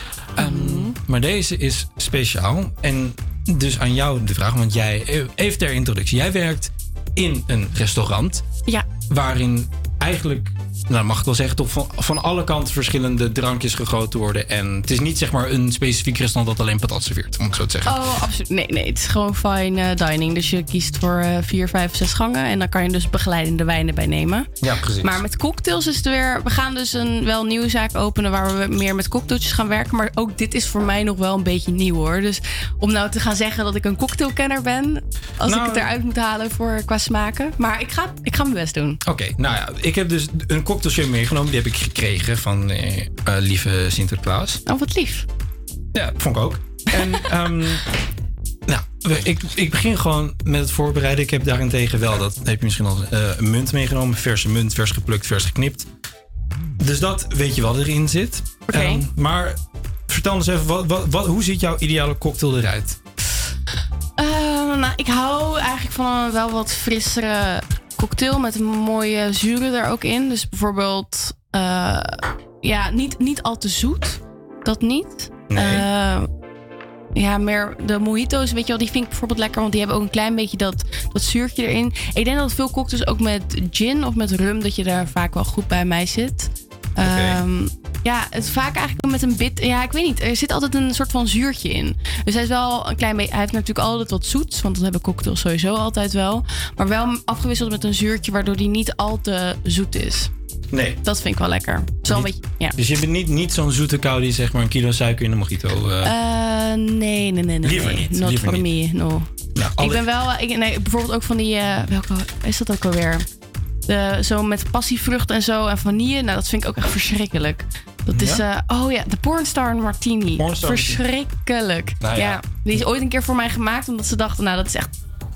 Ehm, Maar deze is speciaal. En dus aan jou de vraag, want jij, eh, even ter introductie. Jij werkt in een restaurant. Ja. Waarin eigenlijk, nou mag ik wel zeggen, toch van, van alle kanten verschillende drankjes gegoten worden. En het is niet zeg maar een specifiek restaurant dat alleen patat serveert, om het zo te zeggen. Oh, absoluut. Nee, nee, het is gewoon fine eh, dining. Dus je kiest voor eh, vier, vijf, zes gangen. En dan kan je dus begeleidende wijnen bij nemen. Ja, precies. Maar met cocktails is het weer... We gaan dus een wel nieuwe zaak openen... waar we meer met cocktailtjes gaan werken. Maar ook dit is voor mij nog wel een beetje nieuw, hoor. Dus om nou te gaan zeggen dat ik een cocktailkenner ben... als Nou, ik het eruit moet halen voor, qua smaken. Maar ik ga, ik ga mijn best doen. Oké, nou ja, ik heb dus een cocktailshake meegenomen. Die heb ik gekregen van eh, eh, lieve Sinterklaas. Oh, wat lief. Ja, vond ik ook. En ehm, nou, ik, ik begin gewoon met het voorbereiden. Ik heb daarentegen wel, dat heb je misschien al, eh, een munt meegenomen. Verse munt, vers geplukt, vers geknipt. Dus dat weet je wat erin zit. Oké. Ehm, maar vertel eens even, wat, wat, wat, hoe ziet jouw ideale cocktail eruit? Eh, nou, ik hou eigenlijk van een wel wat frissere cocktail met een mooie zuren er ook in. Dus bijvoorbeeld, eh, ja, niet, niet al te zoet. Dat niet. Nee. Eh, Ja, meer de mojito's, weet je wel, die vind ik bijvoorbeeld lekker. Want die hebben ook een klein beetje dat, dat zuurtje erin. Ik denk dat veel cocktails ook met gin of met rum... dat je daar vaak wel goed bij mij zit. Ehm, ja, het vaak eigenlijk met een bit... Ja, ik weet niet. Er zit altijd een soort van zuurtje in. Dus hij is wel een klein beetje... Hij heeft natuurlijk altijd wat zoets. Want dat hebben cocktails sowieso altijd wel. Maar wel afgewisseld met een zuurtje... waardoor die niet al te zoet is. Nee. Dat vind ik wel lekker. Zo een beetje... Ja. Dus je bent niet, niet zo'n zoete kou die zeg maar een kilo suiker in een mojito... eh, Eh, nee, nee, nee, nee. Liever niet, Not liever for niet. me, no. nou, Ik ben wel, ik, nee, bijvoorbeeld ook van die, eh, welke is dat ook alweer? De, zo met passievrucht en zo en vanille. Nou, dat vind ik ook echt verschrikkelijk. Dat is, Ja? eh, oh ja, de Pornstar Martini. Pornstar verschrikkelijk. Nou ja. ja. die is ooit een keer voor mij gemaakt omdat ze dachten, nou, dat is echt